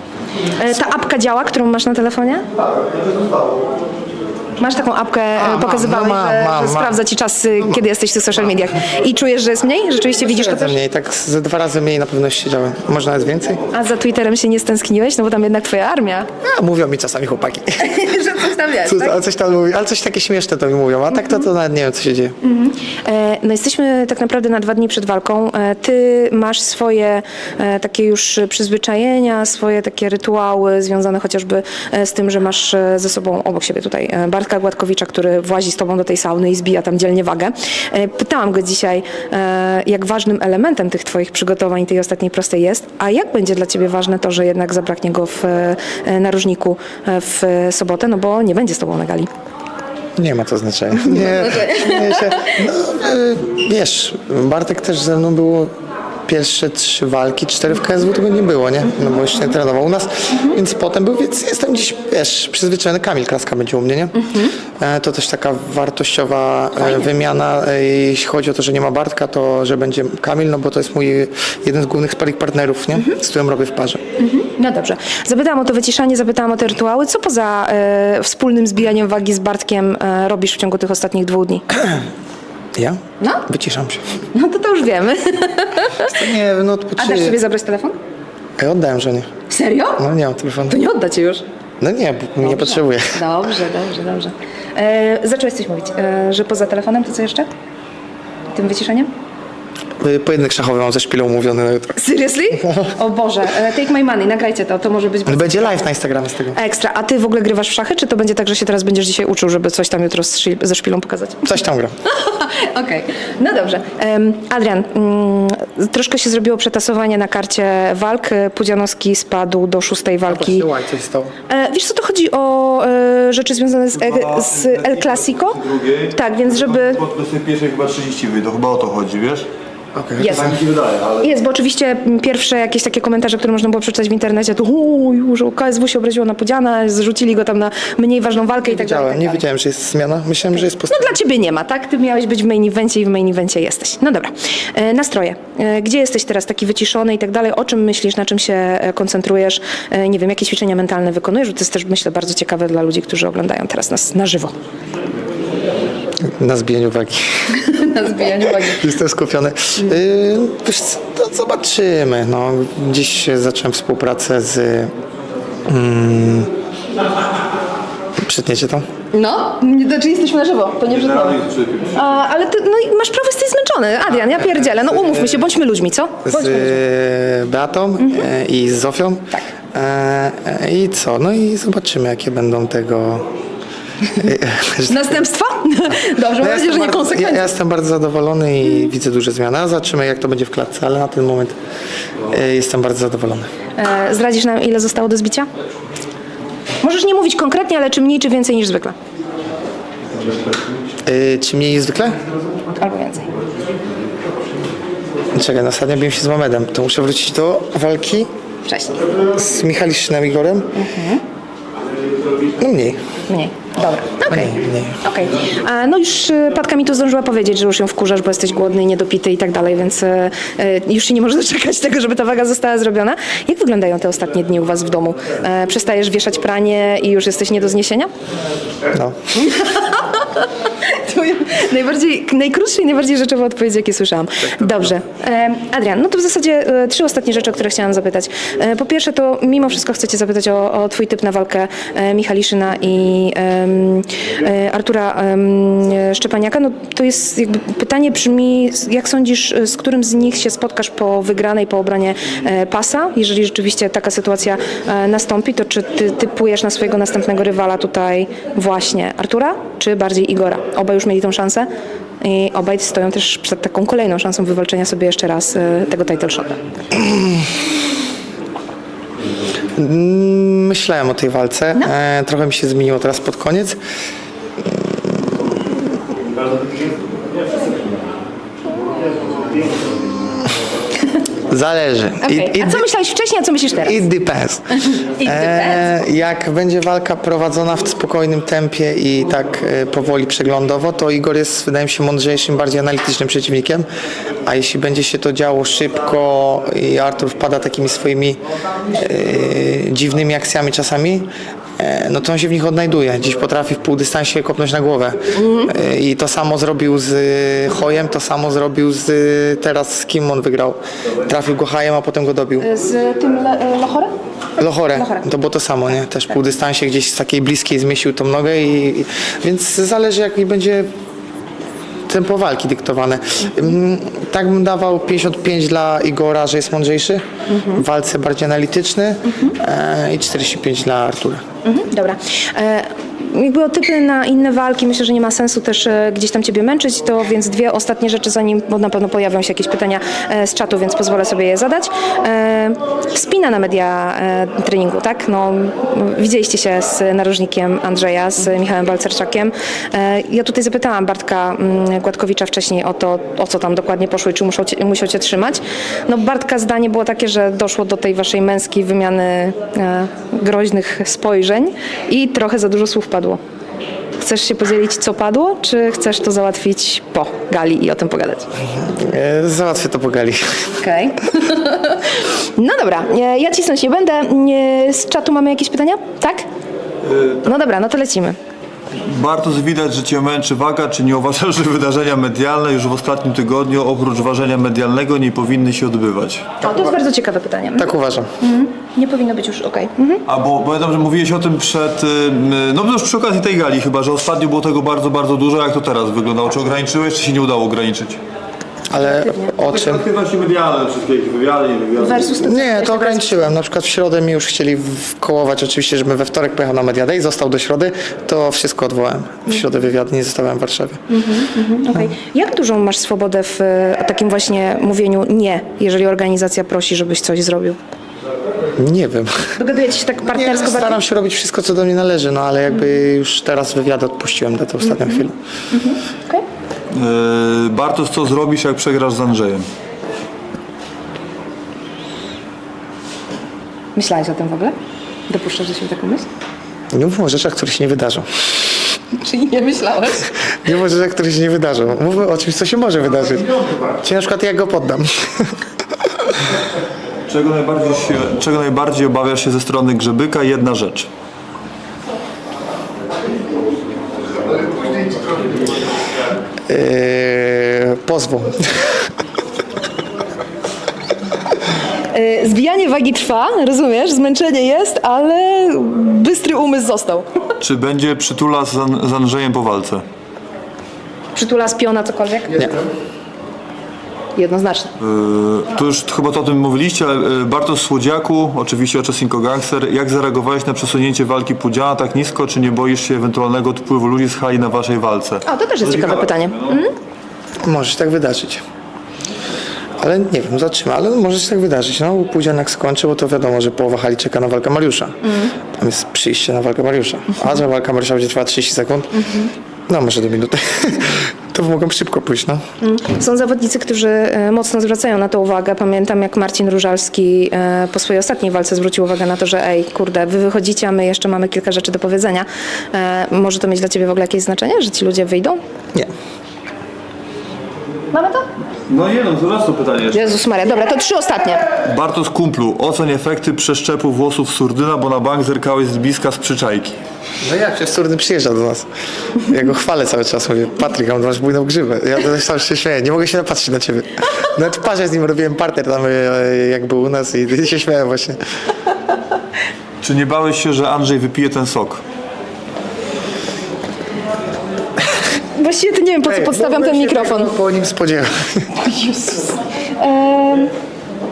E, Ta apka działa, którą masz na telefonie? Masz taką apkę, e, pokazywałeś, no mam, że, mam, że mam. sprawdza ci czas, kiedy jesteś w tych social mediach. I czujesz, że jest mniej? Rzeczywiście widzisz to też? mniej, tak ze dwa razy mniej na pewno siedziałem. Może nawet więcej? A za Twitterem się nie stęskniłeś? No bo tam jednak twoja armia. A, mówią mi czasami chłopaki. że coś tam jest, Co, tak? coś tam mówi, ale coś takie śmieszne to mi mówią, a tak to, to nawet nie wiem co się dzieje. E, No jesteśmy tak naprawdę na dwa dni przed walką. E, Ty masz swoje e, takie już przyzwyczajenia, swoje takie rytuały związane chociażby e, z tym, że masz e, ze sobą obok siebie tutaj e, Bartka Gładkowicza, który włazi z tobą do tej sauny i zbija tam dzielnie wagę. E, Pytałam go dzisiaj, e, jak ważnym elementem tych twoich przygotowań tej ostatniej prostej jest, a jak będzie dla ciebie ważne to, że jednak zabraknie go w e, narożniku w sobotę, no bo nie będzie z tobą na gali. Nie ma to znaczenia. Nie, śmieję się. No, wiesz, Bartek też ze mną było pierwsze trzy walki, cztery w KSW tego nie było, nie? No bo jeszcze nie trenował u nas, więc potem był, więc jestem dziś, wiesz, przyzwyczajony. Kamil Kraska będzie u mnie, nie? E, To też taka wartościowa e, wymiana, e, jeśli chodzi o to, że nie ma Bartka, to że będzie Kamil, no bo to jest mój jeden z głównych sparring partnerów, nie? Z którym robię w parze. No dobrze. Zapytałam o to wyciszanie, zapytałam o te rytuały. Co poza e, wspólnym zbijaniem wagi z Bartkiem e, robisz w ciągu tych ostatnich dwóch dni? Ja? No. Wyciszam się. No to to już wiemy. Nie, no A dasz odpoczyję. sobie zabrać telefon? Ja oddałem żonie. Serio? No nie mam telefonu. To nie odda cię już. No nie, bo nie potrzebuję. Dobrze, dobrze, dobrze. E, zacząłeś coś mówić, e, że poza telefonem to co jeszcze? Tym wyciszeniem? Y, Pojedynek szachowy mam ze szpilą umówiony na jutro. Seriously? O Boże, e, take my money, nagrajcie to, to może być Ale będzie live na Instagramie z tego. ekstra. A ty w ogóle grywasz w szachy, czy to będzie tak, że się teraz będziesz dzisiaj uczył, żeby coś tam jutro z szil- ze szpilą pokazać? Coś tam gra. Okej, no dobrze. Em, Adrian, mm, troszkę się zrobiło przetasowanie na karcie walk. Pudzianowski spadł do szóstej walki. Łaj, coś stało. E, wiesz co, to chodzi o e, rzeczy związane z, e, z El Clasico? Drugiej. Tak, więc żeby... Po 21 chyba 30 wyjdą, chyba o to chodzi, wiesz? Okej. Jest. Tak mi się wydaje, ale... Jest, bo oczywiście pierwsze jakieś takie komentarze, które można było przeczytać w internecie, to uuu, już KSW się obraziło na Pudziana, zrzucili go tam na mniej ważną walkę i tak dalej. i Wiedziałem, tak nie dalej. wiedziałem, że jest zmiana. Myślałem, że jest No postawa. dla ciebie nie ma, tak? Ty miałeś być w main evencie i w main evencie jesteś. No dobra. E, nastroje. E, gdzie jesteś teraz taki wyciszony i tak dalej? O czym myślisz? Na czym się e, koncentrujesz? E, nie wiem, jakie ćwiczenia mentalne wykonujesz? Bo to jest też, myślę, bardzo ciekawe dla ludzi, którzy oglądają teraz nas na żywo. Na zbijaniu wagi. na zbijaniu wagi. Jestem skupiony. Yy, wiesz co, zobaczymy. No, dziś zacząłem współpracę z... Mm, przytniecie to? No, znaczy jesteśmy na żywo, to nie przed A, ale ty, no i masz prawo, jesteś zmęczony. Adrian, ja pierdzielę. No umówmy się, bądźmy ludźmi, co? Z Bądźmy ludźmi. e, Beatą e, i z Zofią. Tak. E, e, I co? No i zobaczymy, jakie będą tego... Następstwa? Dobrze, No ja, nadzieję, że nie bardzo, ja, konsekwencje. ja jestem bardzo zadowolony i widzę duże zmiany. Zobaczymy, jak to będzie w klatce, ale na ten moment e, jestem bardzo zadowolony. E, zdradzisz nam, ile zostało do zbicia? Możesz nie mówić konkretnie, ale czy mniej, czy więcej niż zwykle? E, czy mniej niż zwykle? Albo więcej. Czekaj, na ostatnio biłem się z Mamedem. To muszę wrócić do walki Wcześniej. z Michaliszczynem Igorem. No mniej. Mniej. Dobra. Okej. Okej. No już y, Patka mi tu zdążyła powiedzieć, że już ją wkurzasz, bo jesteś głodny i niedopity i tak dalej, więc y, y, już się nie możesz doczekać tego, żeby ta waga została zrobiona. Jak wyglądają te ostatnie dni u was w domu? E, Przestajesz wieszać pranie i już jesteś nie do zniesienia? No. Najbardziej, najkrótsze i najbardziej rzeczowe odpowiedzi, jakie słyszałam. Dobrze. E, Adrian, no to w zasadzie e, trzy ostatnie rzeczy, o które chciałam zapytać. E, Po pierwsze, to mimo wszystko chcę cię zapytać o, o twój typ na walkę e, Michaliszyna i em, Artura em, Szczepaniaka. No to jest jakby pytanie brzmi, jak sądzisz, z którym z nich się spotkasz po wygranej, po obranie e, pasa? Jeżeli rzeczywiście taka sytuacja e, nastąpi, to czy ty typujesz na swojego następnego rywala tutaj właśnie Artura, czy bardziej Igora? Obaj już mieli tą szansę i obaj stoją też przed taką kolejną szansą wywalczenia sobie jeszcze raz e, tego title shota. Mm, Myślałem o tej walce. E, trochę mi się zmieniło teraz pod koniec. Zależy. Okej. It, A co it, myślałeś wcześniej, a co myślisz teraz? it depends. It E, jak będzie walka prowadzona w spokojnym tempie i tak e, powoli przeglądowo, to Igor jest, wydaje mi się, mądrzejszym, bardziej analitycznym przeciwnikiem. A jeśli będzie się to działo szybko i Artur wpada takimi swoimi e, dziwnymi akcjami czasami, e, no to on się w nich odnajduje. Dziś potrafi w półdystansie kopnąć na głowę. E, I to samo zrobił z e, Hojem, to samo zrobił z teraz z kim on wygrał. Trafił go Hajem, a potem go dobił. Z tym Le- Lahorem? Lohore, Lohore. to było to samo, nie? Też pół dystansie gdzieś z takiej bliskiej zmieścił tą nogę i, i więc zależy jaki będzie tempo walki dyktowane. Mm, Tak bym dawał 55 dla Igora, że jest mądrzejszy, w walce bardziej analityczny e, i 45 dla Artura. Mhm, dobra. E, jakby o typy na inne walki, myślę, że nie ma sensu też e, gdzieś tam Ciebie męczyć, to więc dwie ostatnie rzeczy zanim, bo na pewno pojawią się jakieś pytania e, z czatu, więc pozwolę sobie je zadać. E, spina na media treningu, tak? No, widzieliście się z narożnikiem Andrzeja, z Michałem Balcerczakiem. Ja tutaj zapytałam Bartka mm, Gładkowicza wcześniej o to, o co tam dokładnie poszło i czy muszą cię, musiał Cię trzymać. No Bartka zdanie było takie, że doszło do tej Waszej męskiej wymiany groźnych spojrzeń i trochę za dużo słów padło. Chcesz się podzielić, co padło, czy chcesz to załatwić po gali i o tym pogadać? E, Załatwię to po gali. Okej. no dobra, e, ja cisnąć nie będę. E, Z czatu mamy jakieś pytania? Tak? No dobra, no to lecimy. Bartosz widać, że cię męczy waga, czy nie uważasz, że wydarzenia medialne już w ostatnim tygodniu oprócz ważenia medialnego nie powinny się odbywać? O, to jest bardzo ciekawe pytanie. Tak uważam. Nie powinno być już okej. Mhm. A bo pamiętam, że mówiłeś o tym przed, ym, no już przy okazji tej gali chyba, że ostatnio było tego bardzo, bardzo dużo. Jak to teraz wyglądało? Czy ograniczyłeś, czy się nie udało ograniczyć? Ale o czym? Aktywności medialne, wszystkie jakieś wywiady, nie wywiady. Versus to, co Nie, to ograniczyłem. Na przykład w środę mi już chcieli wkołować oczywiście, żebym we wtorek pojechał na Media Day, został do środy, to wszystko odwołałem. W środę wywiady nie zostawiałem w Warszawie. Okej. Jak dużą masz swobodę w e, takim właśnie mówieniu nie, jeżeli organizacja prosi, żebyś coś zrobił? Nie wiem. Dogadujecie się tak Nie, partnersko bardziej? staram się robić wszystko, co do mnie należy, no ale jakby już teraz wywiady odpuściłem na tę ostatnią chwilę. Okej. Yy, Bartosz, co zrobisz, jak przegrasz z Andrzejem? Myślałeś o tym w ogóle? Dopuszczasz do siebie taką myśl? Nie mówmy o rzeczach, które się nie wydarzą. Czyli nie myślałeś? Nie mówmy o rzeczach, które się nie wydarzą. Mówmy o czymś, co się może wydarzyć. Czyli na przykład jak go poddam. Czego najbardziej, się, czego najbardziej obawiasz się ze strony Grzebyka? Jedna rzecz. Pozwu. E, Zbijanie wagi trwa, rozumiesz, zmęczenie jest, ale bystry umysł został. Czy będzie przytula z, An- z Andrzejem po walce? Przytula z piona cokolwiek? Nie. Jednoznacznie. Yy, to już chyba to o tym mówiliście, ale yy, Bartosz Słodziaku, oczywiście Oczesinko Gangster, jak zareagowałeś na przesunięcie walki Pudziana tak nisko, czy nie boisz się ewentualnego wpływu ludzi z hali na waszej walce? O, to też jest ciekawe pytanie. Mhm. Może się tak wydarzyć. Ale nie wiem, zobaczymy, ale może się tak wydarzyć. No, Pudzianek skończy, bo to wiadomo, że połowa hali czeka na walkę Mariusza. Tam jest przyjście na walkę Mariusza. A że walka Mariusza będzie trwała 30 sekund, no może do minuty, to mogą szybko pójść, no. Są zawodnicy, którzy e, mocno zwracają na to uwagę. Pamiętam, jak Marcin Różalski e, po swojej ostatniej walce zwrócił uwagę na to, że ej, kurde, wy wychodzicie, a my jeszcze mamy kilka rzeczy do powiedzenia. E, Może to mieć dla ciebie w ogóle jakieś znaczenie, że ci ludzie wyjdą? Nie. Mamy to? No nie no, zaraz to pytanie jeszcze. Jezus Maria, dobra, to trzy ostatnie. Bartosz Kumplu, oceń efekty przeszczepu włosów Surdyna, bo na bank zerkałeś z bliska z przyczajki. No jak, przecież Surny przyjeżdża do nas. Ja go chwalę cały czas, mówię, Patryk, mam masz bujną grzywę. Ja też sam się śmieję, nie mogę się napatrzeć na ciebie. Nawet w parze z nim robiłem parter tam, e, jak był u nas i się śmiałem właśnie. Czy nie bałeś się, że Andrzej wypije ten sok? Właściwie to nie wiem, po co Ej, podstawiam ten mikrofon. Po nim spodziewać. Em, Będzie